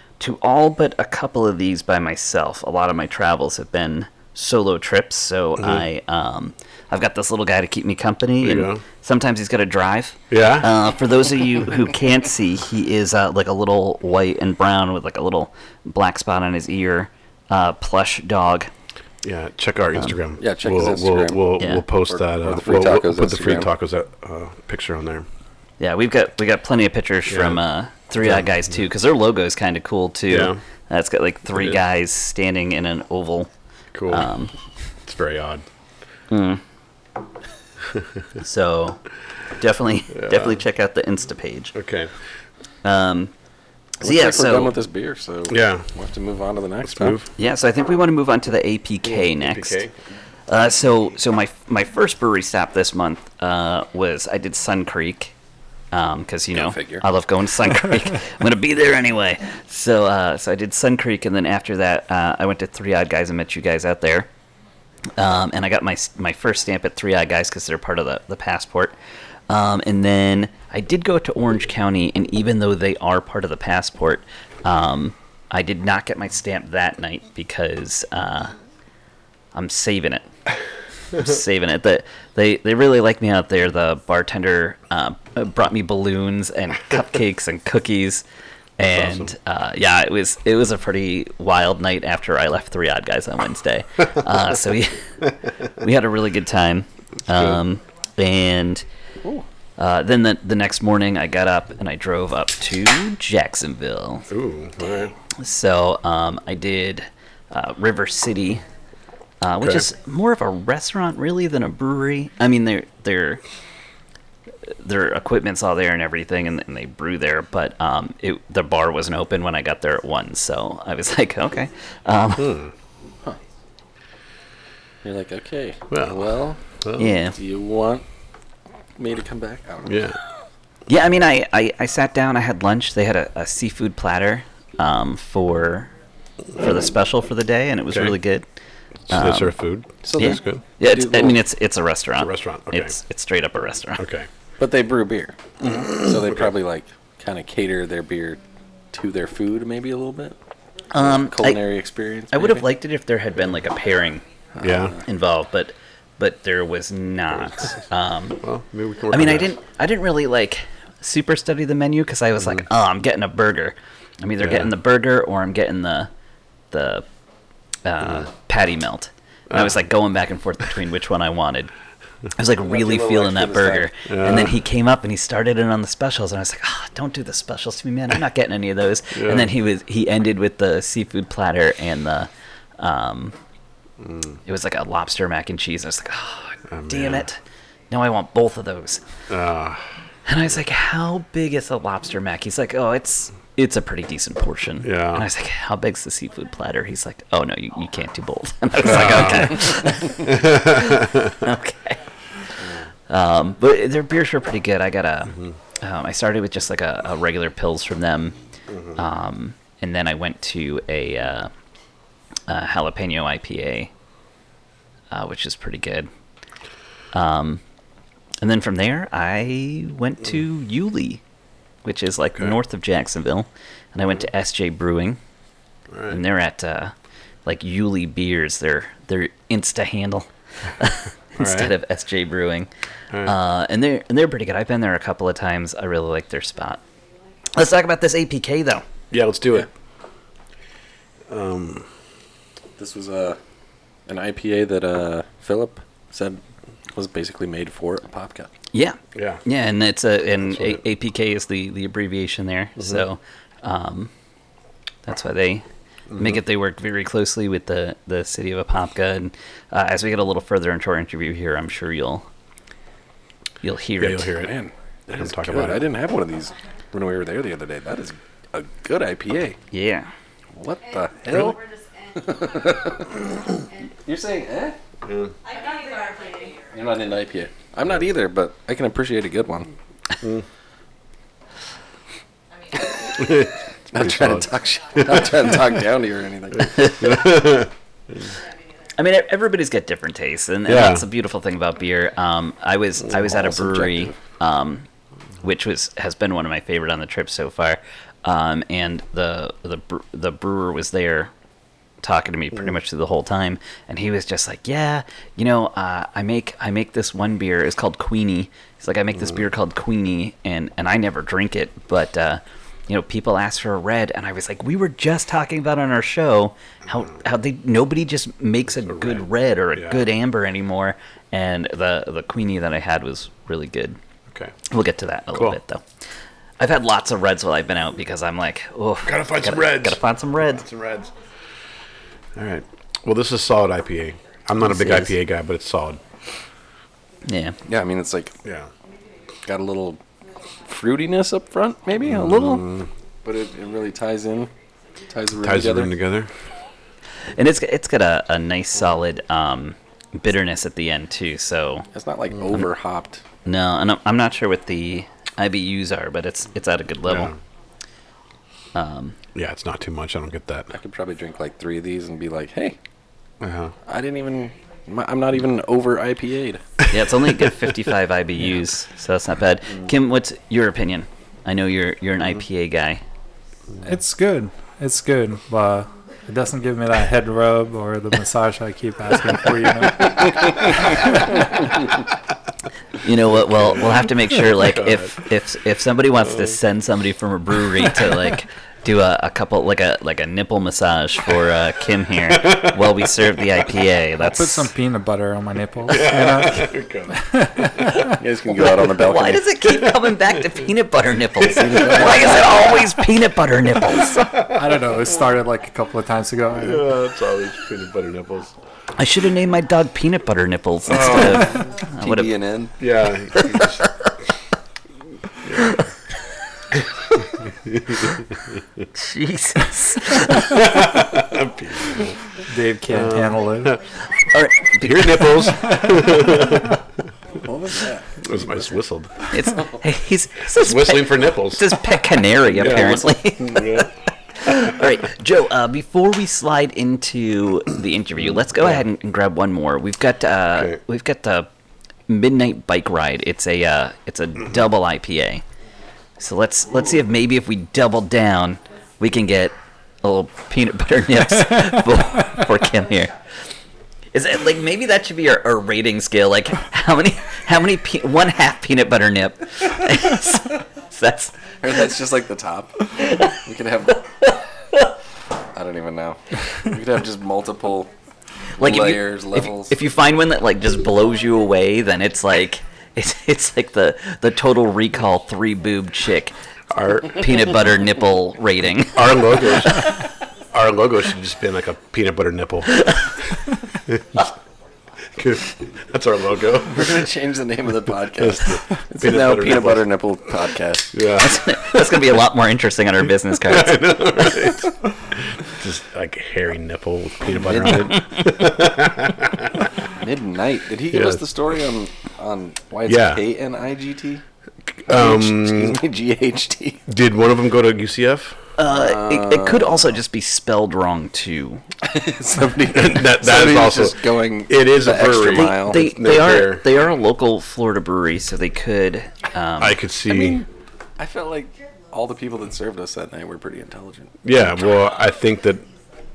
to all but a couple of these by myself. A lot of my travels have been solo trips, so I um, I've got this little guy to keep me company, Mm-hmm. There you and go. sometimes he's got to drive. Yeah. Uh, for those of you who can't see, he is uh, like a little white and brown with like a little black spot on his ear, uh, plush dog. Yeah, check our Instagram. yeah, check we'll, his Instagram. We'll, we'll, Uh, Yeah. we'll post Or- that. or Uh, the free we'll, we'll tacos put the free Instagram. tacos uh, picture on there. Yeah, we've got we got plenty of pictures from uh, Three Eye Guys too, because their logo is kind of cool too. Yeah. Uh, it's got like three is. guys standing in an oval. Cool. Um, it's very odd. so definitely definitely check out the Insta page. Okay. So yeah, like we're done so with this beer, so Yeah. we'll have to move on to the Let's next huh? move. yeah, so I think we want to move on to the APK next. APK. Uh, so so my my first brewery stop this month uh, was I did Sun Creek because Um, you know figure. I love going to Sun Creek. I'm gonna be there anyway. So uh, so I did Sun Creek, and then after that uh, I went to Three Odd Guys and met you guys out there. Um, and I got my s- my first stamp at Three Eye Guys because they're part of the the passport. Um, and then I did go to Orange County, and even though they are part of the passport, um, I did not get my stamp that night because uh, I'm saving it. I'm saving it. That they they really like me out there. The bartender uh, brought me balloons and cupcakes and cookies. And uh, yeah, it was it was a pretty wild night after I left Three Odd Guys on Wednesday. uh, so we we had a really good time. Um, and uh, then the the next morning, I got up and I drove up to Jacksonville. Ooh. All right. So um, I did uh, River City, uh, which Okay. is more of a restaurant really than a brewery. I mean, their their their equipment's all there and everything, and, and they brew there. But um, it, the bar wasn't open when I got there at one, so I was like, okay, um, You're like, okay, Well. well, Oh. yeah, do you want me to come back? I don't know. Yeah. yeah. I mean, I, I I sat down, I had lunch. They had a, a seafood platter um, for for the special for the day, and it was Okay. really good. So Um, they serve food. So yeah. that's good. Yeah, it's, I little- mean, it's it's a restaurant. restaurant, okay. It's it's straight up a restaurant. Okay. But they brew beer, so they probably like kind of cater their beer to their food, maybe a little bit. Um, I- Culinary experience. I would have maybe? liked it if there had been like a pairing Yeah. involved, but but there was not. Um, Well, maybe we can. Work I mean, on I that. didn't I didn't really like super study the menu because I was like, oh, I'm getting a burger. I'm either Yeah. getting the burger or I'm getting the the uh, patty melt. And I was like going back and forth between which one I wanted. I was like really little feeling that extra this time. burger. And then he came up and he started it on the specials, and I was like, "Ah, don't do the specials to me, man. I'm not getting any of those." And then he was he ended with the seafood platter and the, um, it was like a lobster mac and cheese. I was like, "Oh, damn man. it! Now I want both of those." Ah, And I was like, "How big is the lobster mac?" He's like, "Oh, it's." It's a pretty decent portion. Yeah. And I was like, "How big's the seafood platter?" He's like, "Oh no, you, you can't do both." And I was like, "Okay, okay." Um, but their beers were pretty good. I got a, um, I started with just like a, a regular pills from them, um, and then I went to a, uh, a jalapeno IPA, uh, which is pretty good. Um, and then from there, I went to Yulee, which is like north of Jacksonville, and I went to SJ Brewing, and they're at uh, like Yulee Beers, their their Insta handle. Instead right. of SJ Brewing, Alright. uh, and they're and they're pretty good. I've been there a couple of times. I really like their spot. Let's talk about this APK though. yeah, let's do it. This was uh, an IPA that uh, Philip said was basically made for a pop cup. Yeah, Yeah. yeah, and it's a and That's a, what Mm-hmm. APK is the the abbreviation there. So, um, that's why they Mm-hmm. make it. They work very closely with the the city of Apopka, and uh, as we get a little further into our interview here, I'm sure you'll you'll hear Yeah, it. you'll hear it. Man, that don't is talk good. about it. I didn't have one of these when we were there the other day. That is a good IPA. Yeah, What the Really? hell? You're saying, eh? I thought you were playing. You're not into IPA. I'm not either, but I can appreciate a good one. I mean, Not trying to talk shit. Not trying to talk down to you or anything. I mean, e, everybody's got different tastes, and, and Yeah. that's the beautiful thing about beer. Um, I was I was at a all brewery, subjective. um, which was has been one of my favorite on the trip so far, um, and the the bre- the brewer was there talking to me Mm. pretty much through the whole time, and he was just like, "Yeah, you know, uh, I make I make this one beer. It's called Queenie. He's like, I make this Mm. beer called Queenie, and and I never drink it, but." Uh, you know, people ask for a red, and I was like, we were just talking about on our show how how they nobody just makes a, good red, red. or a Yeah. good amber anymore, and the the Queenie that I had was really good. Okay. We'll get to that in a little Cool. bit though. I've had lots of reds while I've been out because I'm like, oh, Gotta find some reds. Gotta find some reds. Some reds. All right. Well, this is solid IPA. I'm not a big This is. IPA guy, but it's solid. Yeah, Yeah, I mean, it's like Yeah. got a little fruitiness up front, maybe a little, but it, it really ties in. Ties the room Ties together. the room together. and it's it's got a, a nice solid um, bitterness at the end too. So It's not like over hopped. no, and I'm, I'm not sure what the IBUs are, but it's it's at a good level. Yeah. Yeah, it's not too much. I don't get that. I could probably drink like three of these and be like, hey, Uh-huh. I didn't even. My, I'm not even over IPA'd. Yeah, it's only a good 55 IBUs, so that's not bad. Kim, what's your opinion? I know you're you're an Mm-hmm. IPA guy. It's good. It's good, but it doesn't give me that head rub or the massage I keep asking for. You You know? know what? Well, we'll have to make sure like if if if somebody wants Uh. to send somebody from a brewery to like do a, a couple like a like a nipple massage for uh, Kim here while we serve the IPA. That's Put some peanut butter on my nipples. You know? Here it comes. You guys can go out on the balcony. Why does it keep coming back to peanut butter nipples? Why is it always peanut butter nipples? I don't know. It started like a couple of times ago. Uh, it's always peanut butter nipples. I should have named my dog peanut butter nipples instead of uh, I would've- TBNN? Yeah. you just- Jesus. Dave can't handle it. All right, Here nipples. What was that? It was my whistled. It's hey, he's this is Whistling pet, for nipples. this is pet canary apparently. Yeah. All right, Joe. Uh, before we slide into the interview, let's go ahead and, and grab one more. We've got uh, Okay. we've got the midnight bike ride. It's a uh, it's a double IPA. So let's let's see if maybe if we double down, we can get a little peanut butter nips for, for Kim here. Is it like maybe that should be our, our rating scale? Like how many how many pe- one half peanut butter nip? that's Or that's just like the top. We could have. I don't even know. We could have just multiple Like Layers, if you, levels. If, if you find one that like just blows you away, then it's like it's it's like the the total recall three boob chick uh, Our peanut butter nipple rating. our logo, our logo should just been like a peanut butter nipple. That's our logo. We're gonna change the name of the podcast. it's Peanut now Butter Peanut Nipple. Butter Nipple Podcast. Yeah, That's gonna be a lot more interesting on our business cards. just like hairy nipple with peanut butter on it. Midnight. Did he give Yeah. us the story on on why it's Yeah. K N I G T? Um, Excuse me, G H T. did one of them go to UCF? Uh, it, it could also just be spelled wrong too. Somebody. That that somebody's is also just going. It is a the extra brewery. mile. They no they are fair. they are a local Florida brewery, so they could. Um, I could see. I felt like all the people that served us that night were pretty intelligent. yeah, well, I think that